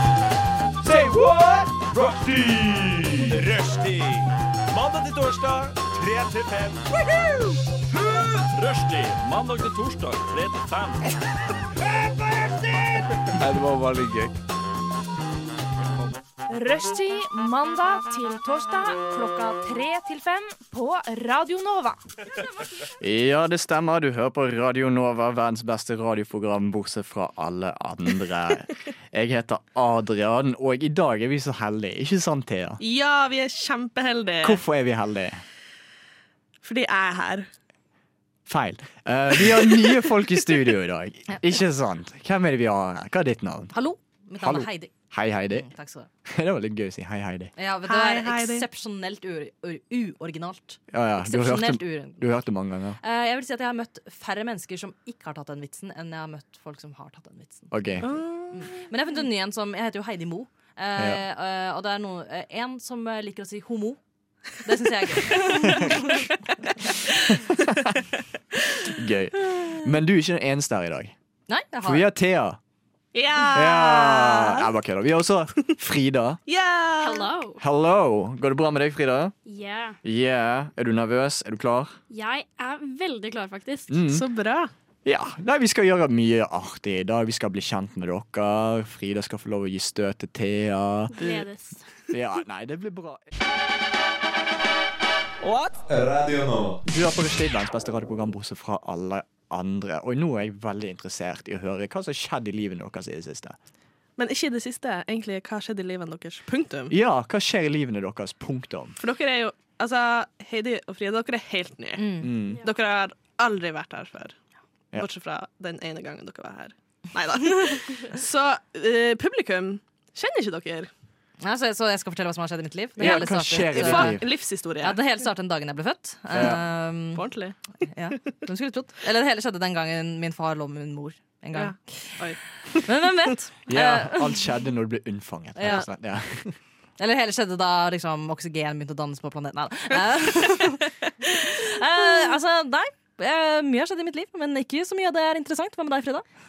Say what? Rushdie. Rushdie. Mandag til torsdag, 3 til 5. Rushdie. Mandag til torsdag, 3 til 5. Nei, det var veldig gøy. Rushtid mandag til torsdag klokka tre til fem på Radio Nova. Ja, det stemmer. Du hører på Radio Nova, verdens beste radioprogram, bortsett fra alle andre. Jeg heter Adrian, og i dag er vi så heldige. Ikke sant, Thea? Ja, vi er kjempeheldige Hvorfor er vi heldige? fordi jeg er her. Feil. Eh, vi har nye folk i studio i dag. Ikke sant? Hvem er det vi har her? Hva er ditt navn? Hallo, mitt navn Hallo. er Heidi. Hei, Heidi. Mm, Takk skal du ha. Det var litt gøy å si hei, Heidi. Ja, vet du, det Hei, er Heidi. eksepsjonelt u- u- uoriginalt. Ja, ja. Du har hørt Eksepsjonelt det, uoriginalt. du har hørt det mange ganger. Eh, jeg vil si at jeg har møtt færre mennesker som ikke har tatt den vitsen, enn jeg har møtt folk som har tatt den vitsen. OK. Ah. Men jeg har funnet en ny en som Jeg heter jo Heidi Mo. eh, eh, og det er noe, eh, en som eh, liker å si homo. Det syns jeg er gøy. Gøy. Men du er ikke den eneste her i dag. Nei, jeg Ah. For vi har har Thea. Ja. Ja! Jeg bare kødder. Vi har også Frida. Ja! Hello. Hello. Går det bra med deg, Frida? Yeah. Yeah. Er du nervøs? Er du klar? Jeg er veldig klar, faktisk. Mm. Så bra. Ja. Nei, vi skal gjøre mye artig i dag. Vi skal bli kjent med dere. Frida skal få lov å gi støt til Thea. Gledes. Ja, nei, det blir bra. Radio Nova. Du har på Rushtidelands beste radioprogram, bortsett fra alle andre. Og nå er jeg veldig interessert i å høre hva som har skjedd i livet deres i det siste. Men ikke i det siste. Egentlig, hva skjedde i livet deres? Punktum. Ja, hva skjer i livene deres? Punktum. For dere er jo Altså, Heidi og Frida, dere er helt nye. Mm. Dere har aldri vært her før. Ja. Bortsett fra den ene gangen dere var her. Nei da. Så eh, publikum kjenner ikke dere. Nei, så, så jeg skal fortelle hva som har skjedd i mitt liv. Det Ja, hele hva startet- skjer i ditt så- liv? Fa livshistorie. Ja, det hele startet den dagen jeg ble født. Ja. Um, På ordentlig. Ja, hvem skulle trodd? Eller det hele skjedde den gangen min far lå med min mor. En gang. Oi. Men hvem vet? Ja, alt skjedde når du ble unnfanget. rett og slett. Ja. Eller det hele skjedde da liksom, oksygen begynte å dannes på planeten. Nei, da. Eh, eh, altså, nei. Eh, mye har skjedd i mitt liv, men ikke så mye av det er interessant. Hva med deg, Frida?